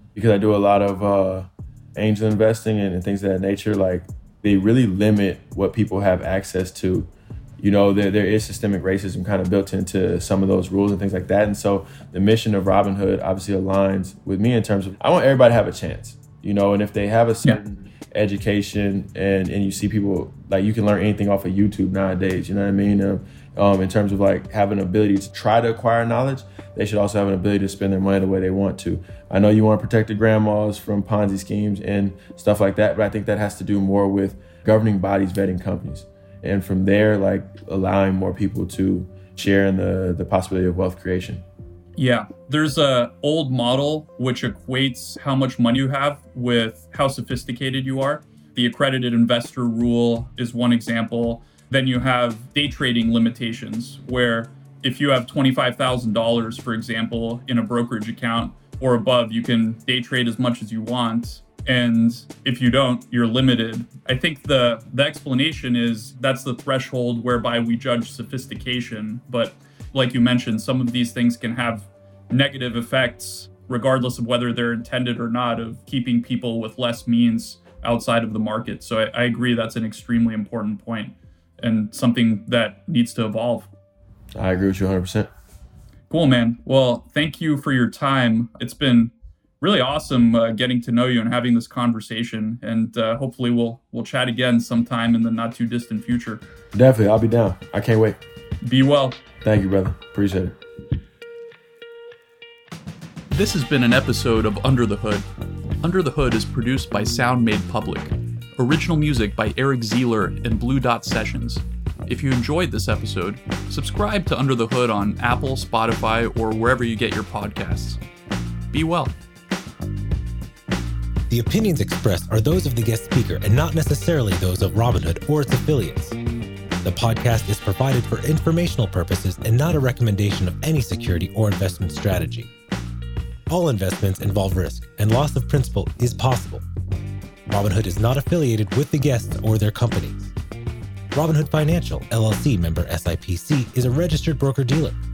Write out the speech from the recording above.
because I do a lot of uh, angel investing and, and things of that nature. Like they really limit what people have access to. You know, there, there is systemic racism kind of built into some of those rules and things like that. And so the mission of Robinhood obviously aligns with me in terms of I want everybody to have a chance you know, and if they have a certain yeah. education and and you see people like you can learn anything off of YouTube nowadays, you know what I mean? Um, um, in terms of like having an ability to try to acquire knowledge, they should also have an ability to spend their money the way they want to. I know you want to protect the grandmas from Ponzi schemes and stuff like that, but I think that has to do more with governing bodies vetting companies, and from there, like allowing more people to share in the the possibility of wealth creation. Yeah, there's a old model which equates how much money you have with how sophisticated you are. The accredited investor rule is one example. Then you have day trading limitations where if you have $25,000 for example in a brokerage account or above, you can day trade as much as you want. and if you don't, you're limited. I think the the explanation is that's the threshold whereby we judge sophistication, but like you mentioned, some of these things can have negative effects regardless of whether they're intended or not of keeping people with less means outside of the market. So I, I agree that's an extremely important point and something that needs to evolve. I agree with you 100%. Cool, man. Well, thank you for your time. It's been really awesome uh, getting to know you and having this conversation. And uh, hopefully, we'll we'll chat again sometime in the not too distant future. Definitely, I'll be down. I can't wait. Be well. Thank you, brother. Appreciate it. This has been an episode of Under the Hood. Under the Hood is produced by Sound Made Public. Original music by Eric Zeeler and Blue Dot Sessions. If you enjoyed this episode, subscribe to Under the Hood on Apple, Spotify, or wherever you get your podcasts. Be well. The opinions expressed are those of the guest speaker and not necessarily those of Robinhood or its affiliates. The podcast is provided for informational purposes and not a recommendation of any security or investment strategy. All investments involve risk, and loss of principal is possible. Robinhood is not affiliated with the guests or their companies. Robinhood Financial, LLC member SIPC, is a registered broker dealer.